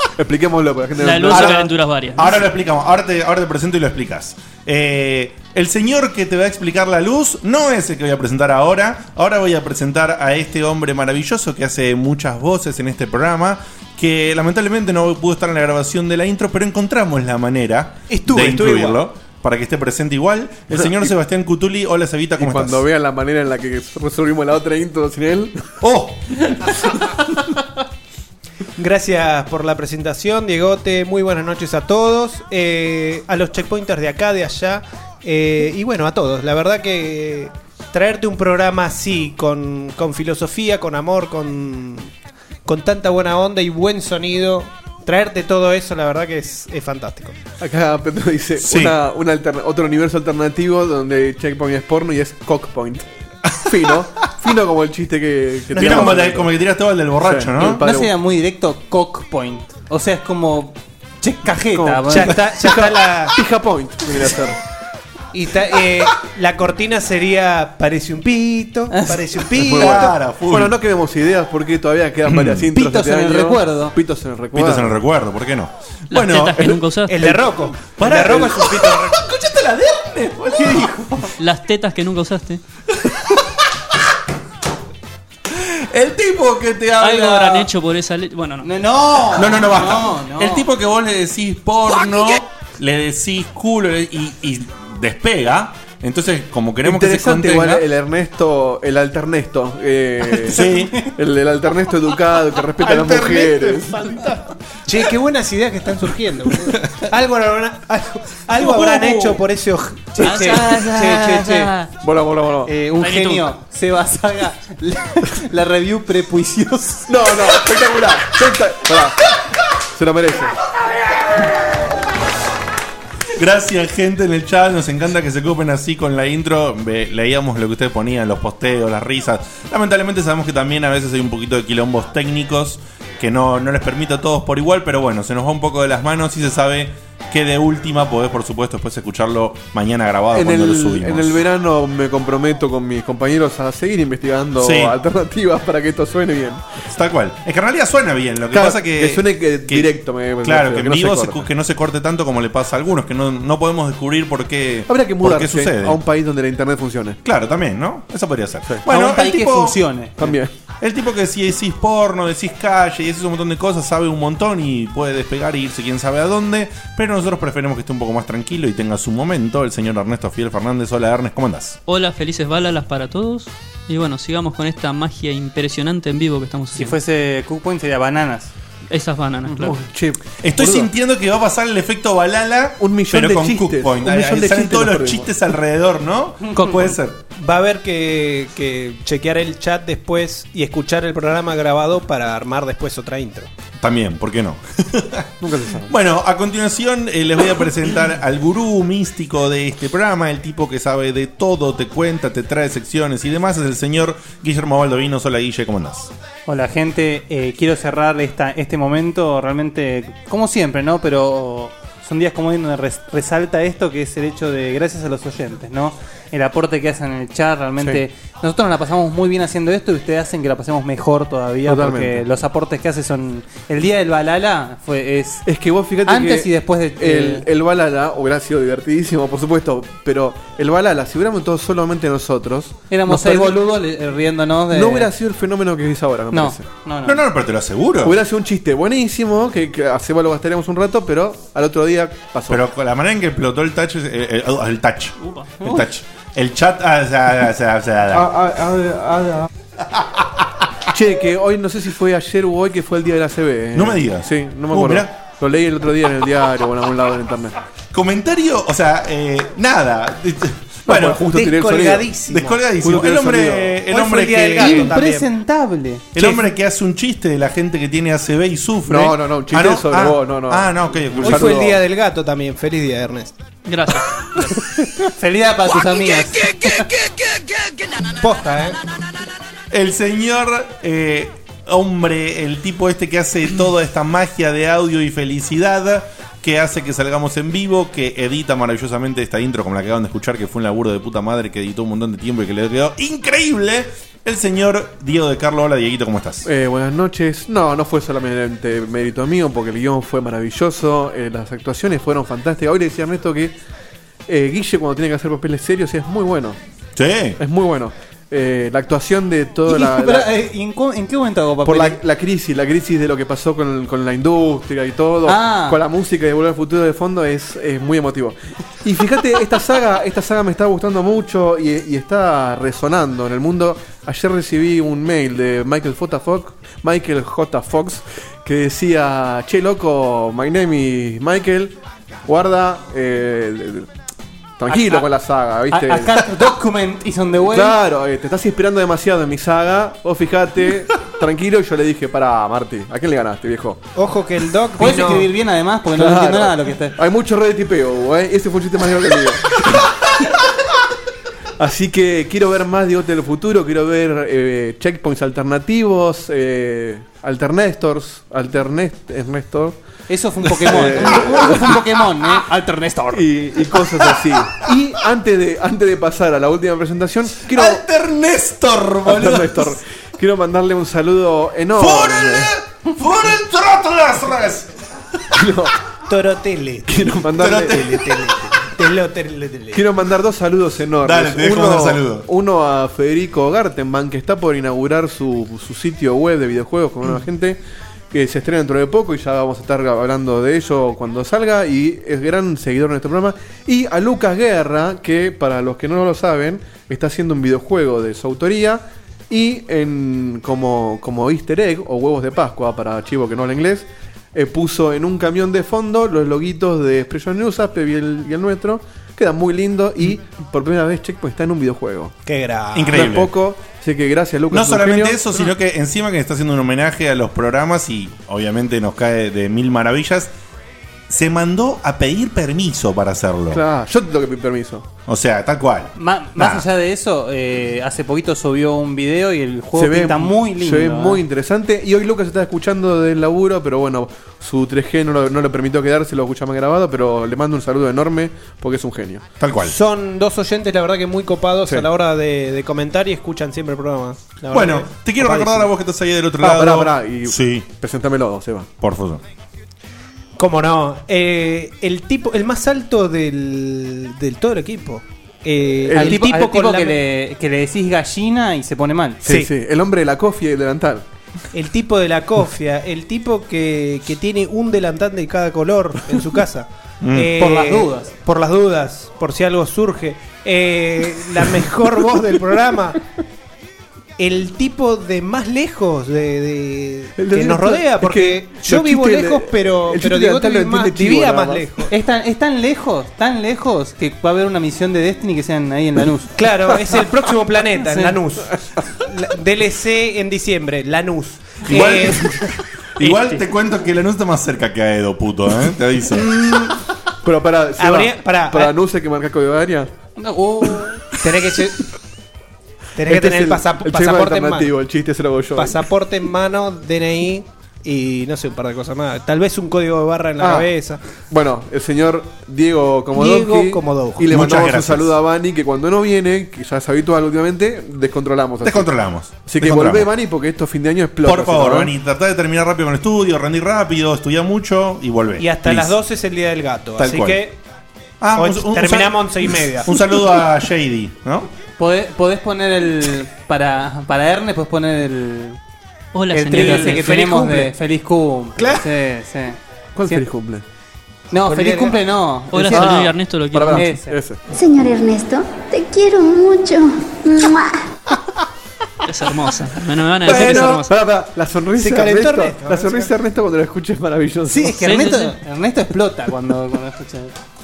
Expliquémoslo para gente La luz Ahora- de calenturas Ahora lo explicamos, ahora te, ahora te presento y lo explicas. Eh, el señor que te va a explicar la luz no es el que voy a presentar ahora. Ahora voy a presentar a este hombre maravilloso que hace muchas voces en este programa. Que lamentablemente no pudo estar en la grabación de la intro, pero encontramos la manera Estuve, de estuve incluirlo. Para que esté presente igual. El señor Sebastián Cutuli, hola Sevita, Y ¿cómo cuando estás? vean la manera en la que resolvimos la otra intro sin él. ¡Oh! Gracias por la presentación, Diegote. Muy buenas noches a todos. eh, a los checkpointers de acá, de allá. eh, y bueno, a todos. La verdad que traerte un programa así, con, con filosofía, con amor, con, con tanta buena onda y buen sonido. Traerte todo eso, la verdad que es, es fantástico. Acá Petro dice Sí. una- una alterna- otro universo alternativo donde Checkpoint es porno y es Cockpoint. Fino, fino como el chiste que, que Fino como el de- como el que tiras todo el del borracho, ¿no? No sería muy directo cock point. O sea, es como. Che, cajeta. Como- ya está- ya está la- Pija point. debería ser. Y ta- eh, la cortina sería parece un pito, parece un Es pito. muy bueno. bueno, no queremos ideas porque todavía quedan varias intros. Pitos este en el año. recuerdo. Pitos en el recuerdo. Pitos en el recuerdo, ¿por qué no? El er- de Rocco. Pará, el de Rocco es un pito. ¿Escuchaste la de ¿Qué dijo? Las tetas que nunca usaste. El tipo que te habla. Algo habrán hecho por esa leche. Bueno, no. No, No, no, no, basta. El tipo tipo que vos le decís porno, le decís culo le- y, y despega. Entonces, como queremos que se Interesante igual contenga. el Ernesto, el alternesto. eh, Sí. El, el alternesto educado que respeta a las mujeres. Che, qué buenas ideas que están surgiendo. boludo. algo habrán, algo, algo habrán Uh. hecho por ese ojo. Che, Ah, che, ya, che, ya, che, ya. che. Bola, bola, bola. Eh, un Tiny genio. Seba Saga. La, la review prepuiciosa. No, no, espectacular. Se lo merece. Ah, Gracias, gente en el chat. Nos encanta que se copen así con la intro. Ve- Leíamos lo que ustedes ponían, los posteos, las risas. Lamentablemente, sabemos que también a veces hay un poquito de quilombos técnicos que no, no les permite a todos por igual. Pero bueno, se nos va un poco de las manos y se sabe que de última podés, por supuesto, después escucharlo mañana grabado En cuando lo el, subimos. en el verano me comprometo con mis compañeros a seguir investigando Sí. alternativas para que esto suene bien. Tal cual. Es que en realidad suena bien. Lo que Claro, pasa que. que suene que- directo, me- me claro, que, refiero, que en no se vivo se corte. cu- que no se corte tanto como le pasa a algunos, que no, no podemos descubrir por qué. Habrá que por qué mudarse sucede. a un país donde la internet funcione. Claro, también, ¿no? Eso podría ser. A un país que funcione. También. El tipo que si decís porno, decís calle y decís un montón de cosas, sabe un montón y puede despegar e irse quién sabe a dónde. Pero nosotros preferimos que esté un poco más tranquilo y tenga su momento. El señor Ernesto Fiel Fernández. Hola, Ernest, ¿cómo andás? Hola, felices balalas para todos. Y bueno, sigamos con esta magia impresionante en vivo que estamos Si haciendo. fuese Cookpoint sería bananas. Esas bananas, claro. Estoy sintiendo que va a pasar el efecto balala. Un millón pero de con chistes. Cookpoint. Un Ahí- millón ahí de salen chistes todos nos los perdimos. chistes alrededor, ¿no? Puede ser. Va a haber que, que chequear el chat después y escuchar el programa grabado para armar después otra intro. También, ¿por qué no? Bueno, a continuación eh, les voy a presentar al gurú místico de este programa, el tipo que sabe de todo, te cuenta, te trae secciones y demás, es el señor Guillermo Baldovino. Hola Guille, ¿cómo andás? Hola gente, Eh, quiero cerrar esta, este momento realmente como siempre, ¿no? Pero son días como hoy donde res- resalta esto que es el hecho de gracias a los oyentes, ¿no? el aporte que hacen en el chat. Realmente nosotros nos la pasamos muy bien haciendo esto y ustedes hacen que la pasemos mejor todavía Totalmente. porque los aportes que hace son... El día del Balala fue, es... Es que vos fíjate Antes que y después de... El, el Balala hubiera sido divertidísimo, por supuesto, pero el Balala, si hubiéramos estado solamente nosotros... Éramos nos seis perdi- boludos le- eh, riéndonos de... No hubiera sido el fenómeno que es ahora, me No, parece. no, no. pero te lo aseguro. Hubiera sido un chiste buenísimo, que, que hace lo gastaríamos un rato, pero al otro día pasó. Pero con la manera en que explotó el touch, es- el, el- el touch, el touch, el chat, ah, o sea, o sea, o sea, Ah, Che, que hoy no sé si fue ayer o hoy que fue el día de la CB. eh. No me digas. Sí, no me Uh, acuerdo. mirá. Lo leí el otro día en el diario o en algún lado en internet. Comentario, o sea, eh, nada. Bueno, pues justo tiré el sonido. descolgadísimo. Descolgadísimo. Justo El tiré el hombre, el sonido. hombre que Impresentable. el hombre que hace un chiste de la gente que tiene ACB y sufre. No, no, no, un chiste sobre vos, no, no. Ah, no, ok. Hoy fue el día del gato también. Feliz día, Ernest. Gracias. Felicidad para tus amigas. Posta, ¿eh? El señor eh, hombre, el tipo este que hace toda esta magia de audio y felicidad, que hace que salgamos en vivo, que edita maravillosamente esta intro como la que acaban de escuchar, que fue un laburo de puta madre que editó un montón de tiempo y que le quedó increíble. El señor Diego de Carlo. Hola, Dieguito, ¿cómo estás? Eh, buenas noches. No, no fue solamente mérito mío, porque el guión fue maravilloso, eh, las actuaciones fueron fantásticas. Hoy le decía a Ernesto que eh, Guille cuando tiene que hacer papeles serios es muy bueno. Sí. Es muy bueno. Eh, la actuación de toda la... Pará, la- eh, ¿y en, cu- en qué momento hago papel? por la, la crisis, la crisis de lo que pasó con, con la industria y todo, Ah. con la música de Volver al Futuro de fondo es, es muy emotivo. Y fíjate, esta saga, esta saga me está gustando mucho y, y está resonando en el mundo. Ayer recibí un mail de Michael J. Fox, Michael J. Fox, que decía, che loco, my name is Michael, guarda, eh, tranquilo A- a- con la saga, ¿viste? A- acá document is on the way. Este, Claro, eh, te estás inspirando demasiado en mi saga. Vos fijate, tranquilo. Y yo le dije, pará, Marti, ¿a quién le ganaste, viejo? Ojo que el doc Puedes vino- escribir bien además porque no Claro. entiendo nada de lo que está. Hay mucho red de tipeo, Hugo, eh. Ese fue un chiste más grande que el mío. Así que quiero ver más de Hotel del Futuro, quiero ver eh, checkpoints alternativos, eh, alternestors, alternest, ernestor. Eso fue un Pokémon. Eso fue un Pokémon, ¿eh? Alternestor. Y, y cosas así. Y antes de, antes de pasar a la última presentación, quiero. ¡Alternestor, boludo! Quiero mandarle un saludo enorme. ¡Fueron trotlastres! Torotele. Quiero mandarle. Torotele, tele, tele, tele, tele. Quiero mandar dos saludos enormes. Dale, te dejo uno, mandar saludos. uno a Federico Gartenman, que está por inaugurar su, su sitio web de videojuegos con Mm. nueva gente, que se estrena dentro de poco y ya vamos a estar hablando de ello cuando salga. Y es gran seguidor de nuestro programa. Y a Lucas Guerra, que para los que no lo saben, está haciendo un videojuego de su autoría. Y en, como, como easter egg o huevos de Pascua para Chivo que no habla inglés, eh, puso en un camión de fondo los loguitos de Expression News, Aspe y el, y el nuestro. Queda muy lindo y por primera vez Checkpoint está en un videojuego. Qué grave. Increíble. Tampoco, sé que gracias Lucas. No es un solamente genio. eso, sino que encima que está haciendo un homenaje a los programas y obviamente nos cae de mil maravillas, se mandó a pedir permiso para hacerlo. Claro, yo te tengo que pedir permiso. O sea, tal cual. Ma- más allá de eso, eh, hace poquito subió un video y el juego Se ve, pinta muy lindo. se ve muy ¿eh? interesante. Y hoy Lucas está escuchando del laburo, pero bueno, su 3G no, lo- no le permitió quedarse, lo escucha más grabado, pero le mando un saludo enorme porque es un genio. Tal cual. Son dos oyentes, la verdad que muy copados Sí. a la hora de, de comentar y escuchan siempre el programa. La verdad Bueno, que te quiero recordar a copadísimo. vos que estás ahí del otro Ah, lado. pará, pará, y sí. preséntamelo, Seba. Por favor. ¿Cómo no? Eh, el tipo, el más alto del, del todo el equipo. Eh, Al tipo, al tipo con la- que, le, que le decís gallina y se pone mal. Sí, sí, el hombre de la cofia y el delantal. El tipo de la cofia, el tipo que, que tiene un delantal de cada color en su casa. Eh, Mm. Por las dudas. Por las dudas, por si algo surge. Eh, la mejor voz del programa. El tipo de más lejos de, de- El que de- nos rodea, es porque que yo los vivo chistes de- lejos, pero, el pero chiste de Digote Natal lo vive más- entiende Chivo, vivía nada más más. lejos. Es tan, es tan lejos, tan lejos que va a haber una misión de Destiny que sean ahí en Lanús. Claro, es el próximo planeta, en Sí. Lanús. La- DLC en diciembre, Lanús. Igual- Eh, Este. Igual te cuento que Lanús está más cerca que Aedo, puto, ¿eh? Te aviso. Pero para, Habría- pará, para eh. no sé que marca código de área. tenés que, lle- tenés que Este tener es el, pasap- el tema pasaporte en mano. alternativo, el chiste se lo hago yo. Pasaporte en mano, DNI. y no sé, un par de cosas más. Tal vez un código de barra en la Ah, cabeza. Bueno, el señor Diego Comodowski. Diego Komodowski. Y le Muchas mandamos un gracias. saludo a Bani, que cuando no viene, que ya es habitual últimamente, descontrolamos. así. Descontrolamos. Así que Descontrolamos. volvé, Bani, porque esto fin de año explota. Por favor, Bani, tratá de terminar rápido con el estudio, rendí rápido, estudia mucho y volvé. Y hasta Please. las 12 es el día del gato. Tal así cual. que Ah, hoy un- un- terminamos un once y media. Un saludo a Shady, ¿no? Podés, podés poner el. Para, para Erne, podés poner el. Hola, el señor trigger Erne. ese que Feliz tenemos cumple. de Feliz Cumple. Claro. Sí, sí. ¿Cuál Sí. feliz cumple? No, Olvidé feliz el- cumple no. Hola, Decía- Ah. señor Ernesto, lo quiero Pará, pará. mucho. Ese. Señor Ernesto, te quiero mucho. ¡Mua! Es hermosa. Me- no me van a decir que es hermosa. pará, pará, la sonrisa Se de calentó Ernesto, Ernesto. la sonrisa de Ernesto cuando lo escuches es maravillosa. Sí, es que Ernesto, Ernesto explota cuando, cuando escucha.